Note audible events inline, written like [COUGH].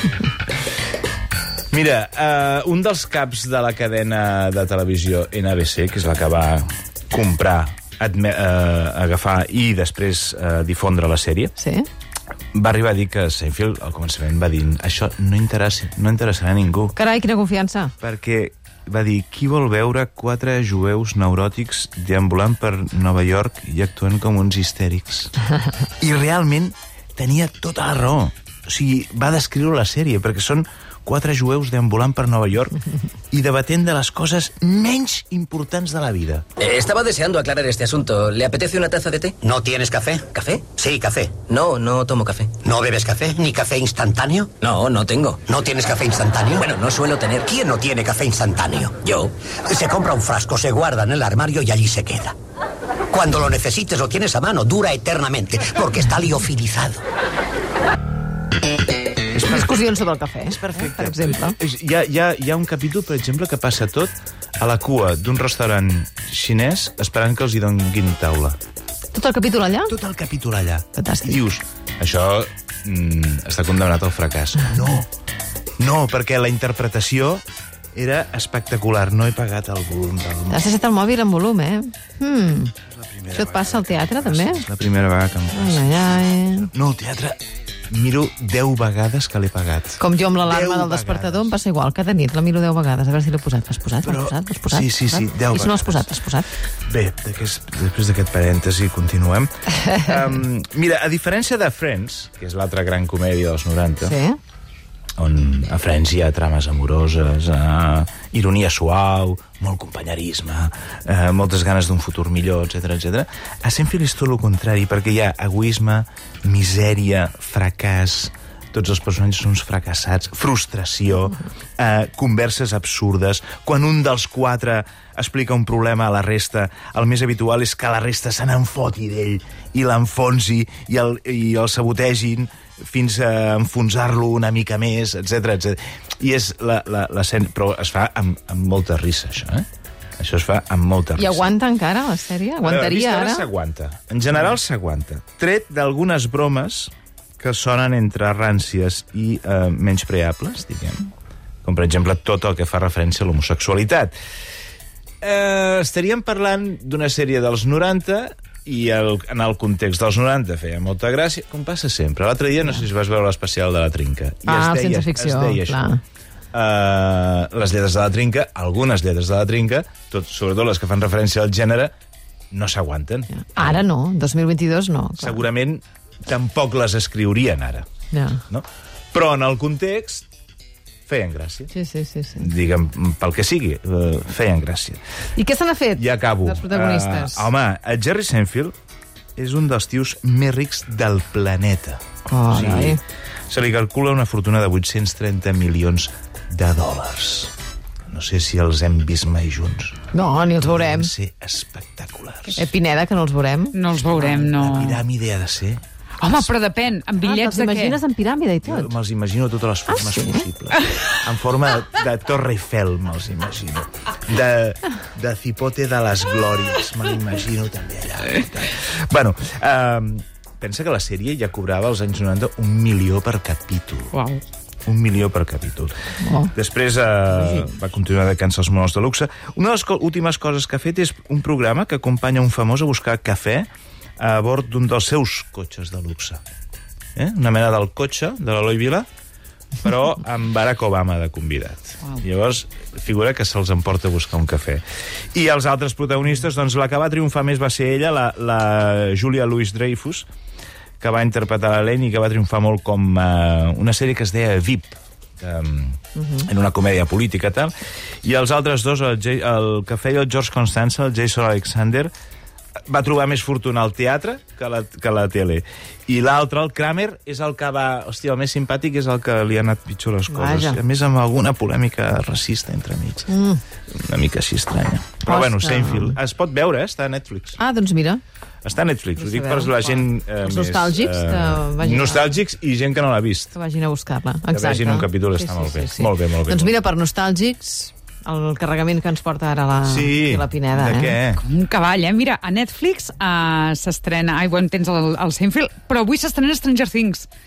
Mira, uh, un dels caps de la cadena de televisió NBC, que és la que va comprar, adme, uh, agafar i després uh, difondre la sèrie, Sí? va arribar a dir que Seinfeld al començament va dir això no, interessa, no interessarà a ningú. Carai, quina confiança. perquè va dir qui vol veure quatre jueus neuròtics deambulant per Nova York i actuant com uns histèrics. [LAUGHS] I realment tenia tota la raó. O sigui, va descriure la sèrie, perquè són quatre jueus deambulant per Nova York i debatent de les coses menys importants de la vida. Eh, estaba deseando aclarar este asunto. ¿Le apetece una taza de té? ¿No tienes café? ¿Café? Sí, café. No, no tomo café. ¿No bebes café? ¿Ni café instantáneo? No, no tengo. ¿No tienes café instantáneo? Bueno, no suelo tener. ¿Quién no tiene café instantáneo? Yo. Se compra un frasco, se guarda en el armario y allí se queda. Cuando lo necesites lo tienes a mano, dura eternamente, porque está liofilizado. Discussions sobre el cafè, eh, per exemple. És- Hi ha, hi, ha, hi ha un capítol, per exemple, que passa tot a la cua d'un restaurant xinès esperant que els hi donguin taula. Tot el capítol allà? tot el capítol allà. Fantàstic. I dius, això mm, està condemnat al fracàs. No, no, perquè la interpretació era espectacular. No he pagat el volum del... Has deixat el mòbil en volum, eh? Hmm. Això et passa al teatre, també? És la primera vegada que em passa. ai, ai. No, al teatre miro 10 vegades que l'he pagat. Com jo amb l'alarma del despertador vegades. em passa igual. Cada nit la miro 10 vegades, a veure si l'he posat. L'has posat? L'has Però- posat? L'has posat? sí, sí, L'has sí, posat? deu I si no l'has vegades. posat? L'has posat? Bé, després d'aquest parèntesi continuem. [LAUGHS] um, mira, a diferència de Friends, que és l'altra gran comèdia dels 90, Sí? On a Friends hi ha trames amoroses, eh, ironia suau, molt companyerisme, eh, moltes ganes d'un futur millor, etc etc. A Seinfeld és tot el contrari, perquè hi ha egoisme, misèria, fracàs, tots els personatges són uns fracassats, frustració, eh, converses absurdes. Quan un dels quatre explica un problema a la resta, el més habitual és que la resta se n'enfoti d'ell i l'enfonsi i el, i el sabotegin fins a enfonsar-lo una mica més, etc etc. I és la, la, la sen... Però es fa amb, amb molta risa, això, eh? Això es fa amb molta I risa. aguanta encara la sèrie? Aguantaria veure, ara? S'aguanta. En general s'aguanta. Tret d'algunes bromes que sonen entre ràncies i eh, menys preables, diguem. Com, per exemple, tot el que fa referència a l'homosexualitat. Eh, estaríem parlant d'una sèrie dels 90 i el, en el context dels 90 feia molta gràcia, com passa sempre. L'altre dia, no sé si vas veure l'especial de la Trinca. I Ah, es deia, Ficció, es deia clar. això. Uh, les lletres de la Trinca, algunes lletres de la Trinca, tot, sobretot les que fan referència al gènere, no s'aguanten. Ara no, 2022 no. clar. Segurament tampoc les escriurien ara. Ja. No? Però en el context feien gràcia. Sí, sí, sí, sí. Digue'm, pel que sigui, uh, feien gràcia. I què se n'ha fet I acabo. dels protagonistes? Uh, home, a Jerry Seinfeld és un dels tios més rics del planeta. Carai. se li calcula una fortuna de 830 milions de dòlars. No sé si els hem vist mai junts. No, ni els veurem. Van ser espectaculars. Eh, Pineda, que no els veurem. No els veurem, no. La piràmide ha de ser... Home, però depèn, amb bitllets ah, de què? T'imagines en piràmide i Jo tot? me'ls imagino totes les formes ah, sí? possibles. En forma de, de Torre Eiffel, me'ls imagino. De, de Cipote de les Glòries, me l'imagino també allà. Bueno, eh, pensa que la sèrie ja cobrava als anys 90 un milió per capítol. Uau. Un milió per capítol. Oh. Després eh, va continuar dedicant-se als monòs de luxe. Una de les co últimes coses que ha fet és un programa que acompanya un famós a buscar cafè a bord d'un dels seus cotxes de luxe. Eh? Una mena del cotxe de l'Eloi Vila, però amb Barack Obama de convidat. Wow. Llavors, figura que se'ls emporta a buscar un cafè. I els altres protagonistes, doncs la que va triomfar més va ser ella, la, la Julia Louis-Dreyfus, que va interpretar l'Helene i que va triomfar molt com uh, una sèrie que es deia VIP, um, uh -huh. en una comèdia política tal, i els altres dos, el, J el que feia el George Constanza, el Jason Alexander, va trobar més fortuna al teatre que la, que la tele. I l'altre, el Kramer, és el que va... Hòstia, el més simpàtic és el que li ha anat pitjor les coses. Vaja. A més, amb alguna polèmica racista entre mig. Mm. Una mica així estranya. Però bueno, Ostres. Seinfeld. Es pot veure, eh? està a Netflix. Ah, doncs mira. Està a Netflix, ho dic per la gent... Eh, Els més, nostàlgics que vagin a- Nostàlgics i gent que no l'ha vist. Que vagin a buscar-la. Que Exacte. vegin un capítol, està molt bé. Molt bé, molt bé, Doncs molt mira, per nostàlgics, el carregament que ens porta ara la, Sí, la Pineda. de eh? què? Un cavall, eh? Mira, a Netflix uh, s'estrena... Ai, bueno, tens el, el Seinfeld, però avui s'estrena Stranger Things.